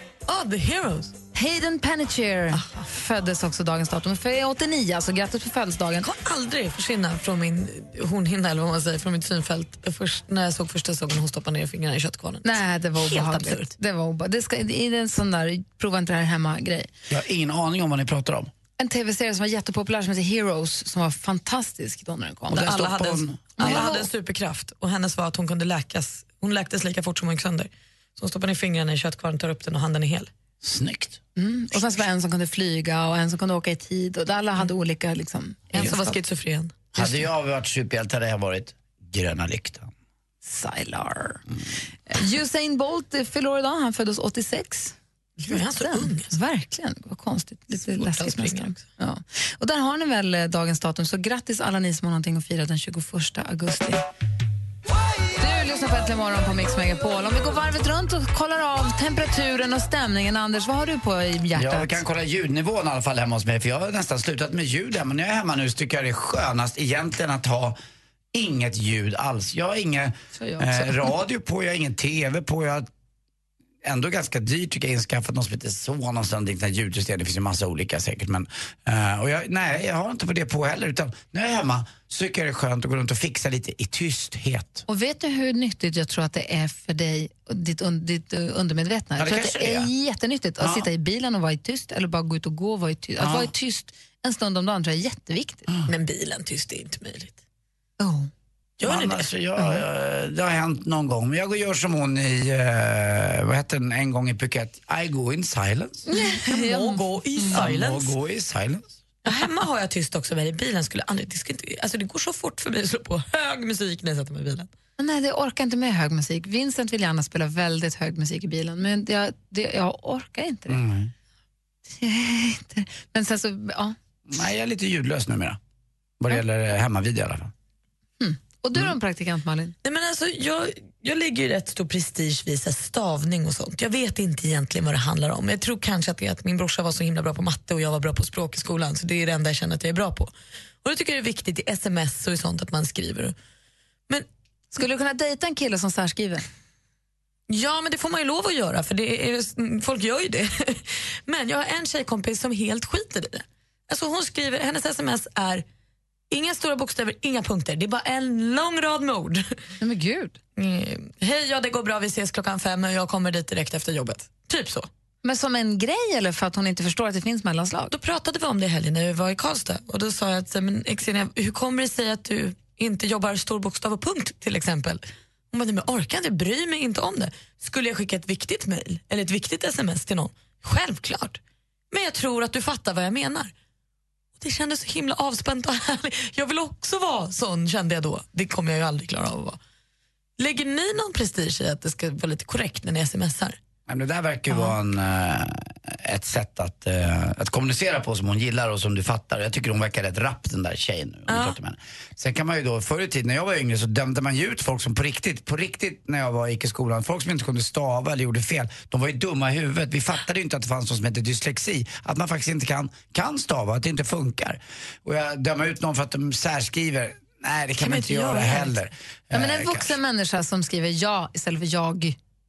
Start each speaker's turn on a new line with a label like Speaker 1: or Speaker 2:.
Speaker 1: Oh, the Heroes.
Speaker 2: Hayden Panettiere
Speaker 1: Ah.
Speaker 2: föddes också dagens datum. För jag är 89, alltså grattis på födelsedagen.
Speaker 1: Jag kommer aldrig försvinna från min hornhinna eller vad man säger, från mitt synfält. Först, när jag såg första sången hon stoppade ner fingrarna i köttkvarnen.
Speaker 2: Nej, det var
Speaker 1: Helt
Speaker 2: obehagligt.
Speaker 1: absurt.
Speaker 2: Det var obe- det ska, det är en sån där prova inte det här hemma-grej.
Speaker 3: Jag har ingen aning om vad ni pratar om.
Speaker 2: En tv-serie som var jättepopulär som heter Heroes som var fantastisk då när den kom.
Speaker 3: Och där
Speaker 1: alla
Speaker 3: stoppade
Speaker 1: hade, en,
Speaker 3: hon-
Speaker 1: alla
Speaker 2: Ja.
Speaker 1: hade en superkraft och hennes var att hon kunde läkas. Hon läktes lika fort som hon gick sönder. Så hon stoppar ner fingrarna i köttkvarnen, tar upp den och handen är hel.
Speaker 3: Snyggt.
Speaker 2: Och sen så var det en som kunde flyga och en som kunde åka i tid och alla hade olika liksom,
Speaker 1: En som var
Speaker 2: egenskaper.
Speaker 1: schizofren.
Speaker 3: Hade jag varit superhjälte hade jag varit gröna lyktan.
Speaker 2: Sylar. Usain Bolt eh, fyller år idag. Han föddes 86.
Speaker 1: Gud, är han så
Speaker 2: Den.
Speaker 1: ung?
Speaker 2: Verkligen, vad konstigt. Lite
Speaker 1: Fort
Speaker 2: läskigt
Speaker 1: han
Speaker 2: nästan.
Speaker 1: springer
Speaker 2: Ja. Och där har ni väl eh, dagens datum, så grattis alla ni som har någonting att fira den 21 augusti. Du lyssnar på Äntligen morgon på Mix Megapol. Om vi går varvet runt och kollar av temperaturen och stämningen. Anders, vad har du på i hjärtat?
Speaker 3: Jag kan kolla ljudnivån i alla fall hemma hos mig för jag har nästan slutat med ljud hemma. När jag är hemma nu så tycker jag det är skönast egentligen att ha inget ljud alls. Jag har ingen
Speaker 2: Så jag också.
Speaker 3: eh, radio på, jag har ingen TV på, jag har ändå ganska dyrt tycker jag inskaffat något som heter Sonos och sånt där ljudsystem. Det finns ju massa olika säkert men eh, och jag, nej jag har inte på det på heller utan när jag är hemma så tycker jag det är skönt att gå runt och fixa lite i tysthet.
Speaker 2: Och vet du hur nyttigt jag tror att det är för dig, och ditt, un, ditt eh, undermedvetna?
Speaker 3: Ja,
Speaker 2: Jag
Speaker 3: det
Speaker 2: tror att
Speaker 3: kanske
Speaker 2: det
Speaker 3: det
Speaker 2: är
Speaker 3: är.
Speaker 2: jättenyttigt att
Speaker 3: Ja.
Speaker 2: sitta i bilen och vara i tyst eller bara gå ut och gå och vara i tyst. Att
Speaker 3: Ja.
Speaker 2: vara i tyst en stund om dagen tror jag är jätteviktigt.
Speaker 1: Men bilen tyst, det är inte möjligt.
Speaker 2: Oh.
Speaker 1: Gör ni det? Mm.
Speaker 3: Annars, jag, jag, alltså, det har hänt någon gång. Men jag går och gör som hon i, eh, vad hette den, en gång i Phuket. I go in silence.
Speaker 1: Jag Mm. må gå Mm, i
Speaker 3: Jag
Speaker 1: silence.
Speaker 3: må gå i silence.
Speaker 1: Ja, hemma har jag tyst också, men i bilen skulle jag aldrig, det, skulle inte, alltså det går så fort för mig att slå på hög musik när jag sätter mig i bilen.
Speaker 2: Men Nej, det orkar inte med hög musik. Vincent vill gärna spela väldigt hög musik i bilen, men jag, det, jag orkar inte det.
Speaker 3: Mm.
Speaker 2: Inte. Men sen så, ja.
Speaker 3: Nej, jag är lite ljudlös numera. Vad det gäller eh, hemmavideo i alla fall.
Speaker 2: Och
Speaker 3: Mm.
Speaker 2: du då, praktikant Malin?
Speaker 1: Nej, men alltså, jag, jag lägger ju rätt stor prestige vid så här stavning och sånt. Jag vet inte egentligen vad det handlar om. Jag tror kanske att det är att min brorsa var så himla bra på matte och jag var bra på språk i skolan. Så det är det enda jag känner att jag är bra på. Och då tycker jag det är viktigt i sms och i sånt att man skriver. Men
Speaker 2: Skulle du kunna dejta en kille som särskriver?
Speaker 1: Ja, men det får man ju lov att göra, för det är, folk gör ju det. Men jag har en tjejkompis som helt skiter i det. Alltså hon skriver, hennes sms är inga stora bokstäver, inga punkter. Det är bara en lång rad med ord.
Speaker 2: Nej men gud.
Speaker 1: Mm. Hej, ja det går bra, vi ses klockan fem och jag kommer dit direkt efter jobbet. Typ så.
Speaker 2: Men som en grej eller för att hon inte förstår att det finns mellanslag?
Speaker 1: Då pratade vi om det i helgen när vi var i Karlstad och då sa jag att men Exenia, hur kommer det sig att du inte jobbar stor bokstav och punkt till exempel? Hon bara, "Nej, men jag orkar inte, bry mig inte om det. Skulle jag skicka ett viktigt mejl eller ett viktigt sms till någon? Självklart. Men jag tror att du fattar vad jag menar. Och det kändes så himla avspänt och härligt. Jag vill också vara sån kände jag då. Det kommer jag ju aldrig klara av att vara. Lägger ni någon prestige i att det ska vara lite korrekt när ni smsar?
Speaker 3: Nej, men det där verkar ju vara en, eh, ett sätt att, eh, att kommunicera på som hon gillar och som du fattar. Jag tycker hon verkar rätt rapp den där tjejen. nu, om du pratar med henne. Sen kan man ju då, förr i tiden när jag var yngre så dömde man ju ut folk som på riktigt, på riktigt när jag var, gick i skolan, folk som inte kunde stava eller gjorde fel, de var ju dumma i huvudet. Vi fattade ju inte att det fanns något som hette dyslexi, att man faktiskt inte kan, kan stava, att det inte funkar. Och jag dömer ut någon för att de särskriver, nej det kan, man inte göra heller.
Speaker 2: Ja, men
Speaker 3: Eh,
Speaker 2: en vuxen
Speaker 3: kanske.
Speaker 2: människa som skriver ja istället för jag.